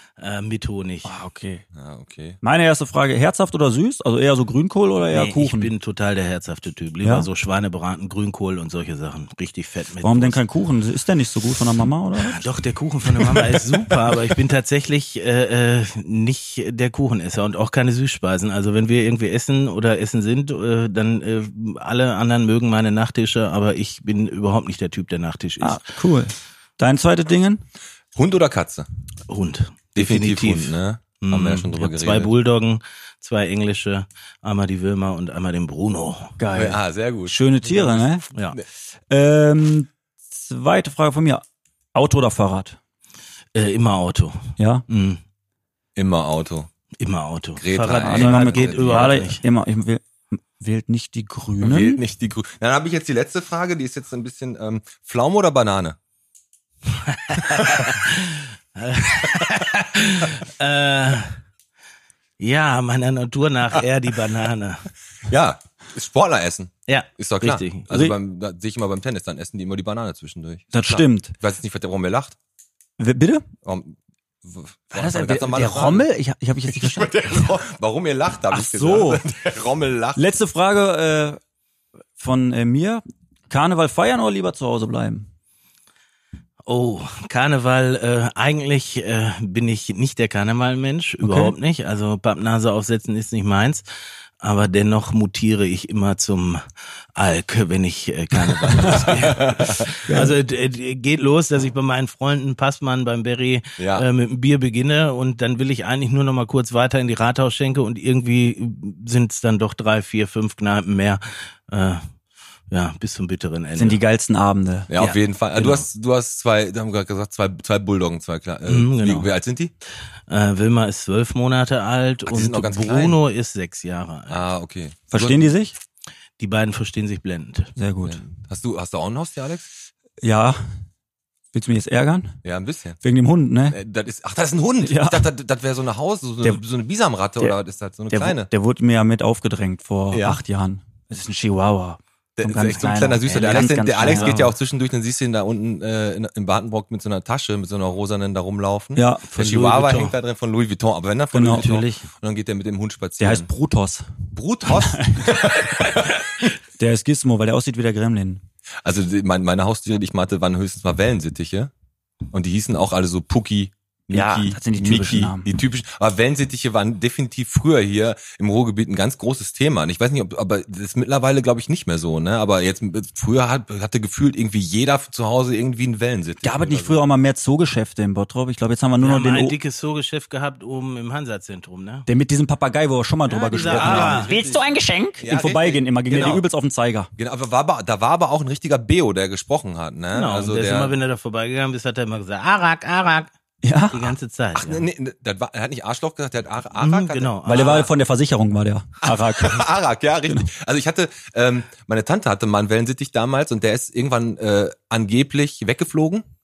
Äh, mit Honig. Ah, okay. Ja, okay. Meine erste Frage, herzhaft oder süß? Also eher so Grünkohl oder eher Nee, Kuchen? Ich bin total der herzhafte Typ. Lieber Ja? so Schweinebraten, Grünkohl und solche Sachen. Richtig fett mit. Warum denn Wurst. kein Kuchen? Ist der nicht so gut von der Mama oder? Ah, Doch, der Kuchen von der Mama ist super, aber ich bin tatsächlich äh, äh, nicht der Kuchenesser und auch keine Süßspeisen. Also wenn wir irgendwie essen oder essen sind, äh, dann äh, alle anderen mögen meine Nachtische, aber ich bin überhaupt nicht der Typ, der Nachtisch isst. Ah, Ah. cool. Dein zweites Dingen? Hund oder Katze? Hund. Mhm. Definitiv, Hund, ne? Haben wir ja schon Ich drüber hab geredet. zwei Bulldoggen, zwei englische, einmal die Würmer und einmal den Bruno. Geil. Ah, sehr gut. Schöne Tiere, ne? Ja. Ähm, zweite Frage von mir. Auto oder Fahrrad? Äh, immer Auto. Ja. Mhm. Immer Auto. Immer Auto. Greta, Fahrrad, ey. Fahrrad Immer geht mit- überhaupt Alle- nicht. Immer, ich will, wählt nicht die Grünen. Wählt nicht die Grünen. Dann habe ich jetzt die letzte Frage, die ist jetzt ein bisschen ähm, Pflaume oder Banane? Äh, ja, meiner Natur nach eher die Banane. Ja, ist Sportler essen. Ja, Ist doch klar. Richtig. Also Ri- beim, da sehe ich immer beim Tennis, dann essen die immer die Banane zwischendurch. Das Klar. stimmt. Ich weiß jetzt nicht, warum er lacht. W- Bitte? Warum, w- War war das eine der, ganz normale der Frage. Rommel? Ich, hab- ich habe jetzt nicht verstanden. Der Ro- Warum ihr lacht, habe Ach ich gesagt. so. Der Rommel lacht. Letzte Frage äh, von äh, mir. Karneval feiern oder lieber zu Hause bleiben? Oh, Karneval, äh, eigentlich äh, bin ich nicht der Karnevalmensch, überhaupt nicht. Also Pappnase aufsetzen ist nicht meins. Aber dennoch mutiere ich immer zum Alk, wenn ich äh, Karneval losgehe. also d- d- geht los, dass ich bei meinen Freunden Passmann beim Berry Ja. äh, mit einem Bier beginne und dann will ich eigentlich nur noch mal kurz weiter in die Rathausschenke und irgendwie sind es dann doch drei, vier, fünf Kneipen mehr. Äh, ja, bis zum bitteren Ende. Sind die geilsten Abende. Ja, auf Ja, jeden Fall. Ah, Du genau. hast, du hast zwei, wir haben gerade gesagt, zwei, zwei Bulldoggen, zwei klar. Äh, Mhm, genau. wie, wie alt sind die? Äh, Wilma ist zwölf Monate alt Ach, die sind und noch ganz Bruno ist sechs Jahre alt. Ah, okay. Verstehen die sich? Die beiden verstehen sich blendend. Sehr gut. Hast du, hast du auch ein Haustier, Alex? Ja. Willst du mich jetzt ärgern? Ja, ein bisschen. Wegen dem Hund, ne? Äh, Das ist, ach, das ist ein Hund. Ja. Ich dachte, das, das wäre so eine Haus, so, so, Der- so eine Bisamratte der- oder ist das so eine Der, kleine? wu- der wurde mir ja mit aufgedrängt vor Ja. acht Jahren. Es ist ein Chihuahua. Der, so ein ist ganz echt so ein kleiner. kleiner Süßer. Ja, Der Alex, ganz, der, ganz der Alex kleiner. geht ja auch zwischendurch, dann siehst du ihn da unten äh, in, in Badenbrock mit so einer Tasche, mit so einer rosanen da rumlaufen. Ja, der von Chihuahua Louis Vuitton. hängt da drin von Louis Vuitton. Aber wenn er von Genau. Louis Vuitton, Natürlich. Und dann geht er mit dem Hund Der spazieren. heißt Brutos. Brutus. Der ist Gizmo, weil der aussieht wie der Gremlin. also die- mein, meine Haustiere, die ich mal hatte, waren höchstens mal Wellensittiche. Und die hießen auch alle so Pucki. Niki, Ja, das sind die typischen Miki, Namen. Die typischen, aber Wellensittiche waren definitiv früher hier im Ruhrgebiet ein ganz großes Thema. Und ich weiß nicht, ob, aber das ist mittlerweile, glaube ich, nicht mehr so, ne? Aber jetzt, früher hat, hatte gefühlt irgendwie jeder zu Hause irgendwie einen Wellensittich. Gab es oder nicht so. früher auch mal mehr Zoogeschäfte in Bottrop? Ich glaube, jetzt haben wir nur Wir noch haben den, ein o dickes Zoogeschäft gehabt oben im Hansa-Zentrum, ne? der mit diesem Papagei, wo wir schon mal drüber dieser gesprochen Ara. haben. Willst du ein Geschenk? Ja, Im Vorbeigehen richtig. immer, ging genau. Genau. dir übelst auf den Zeiger. Genau, aber war, aber- da war aber auch ein richtiger Beo, der gesprochen hat, ne? Genau, also und der, der, ist immer, wenn er da vorbeigegangen ist, hat er immer gesagt, Arak, Arak, Ja, die ganze Zeit. Ach, ja. nee, nee, das war, er hat nicht Arschloch gesagt, der hat Ar Arak. Mhm, hat er- genau. weil der Ah. war von der Versicherung, war der. Arak. Arak, ja, richtig. Genau. Also ich hatte, ähm, meine Tante hatte mal einen Wellensittich damals und der ist irgendwann äh, angeblich weggeflogen.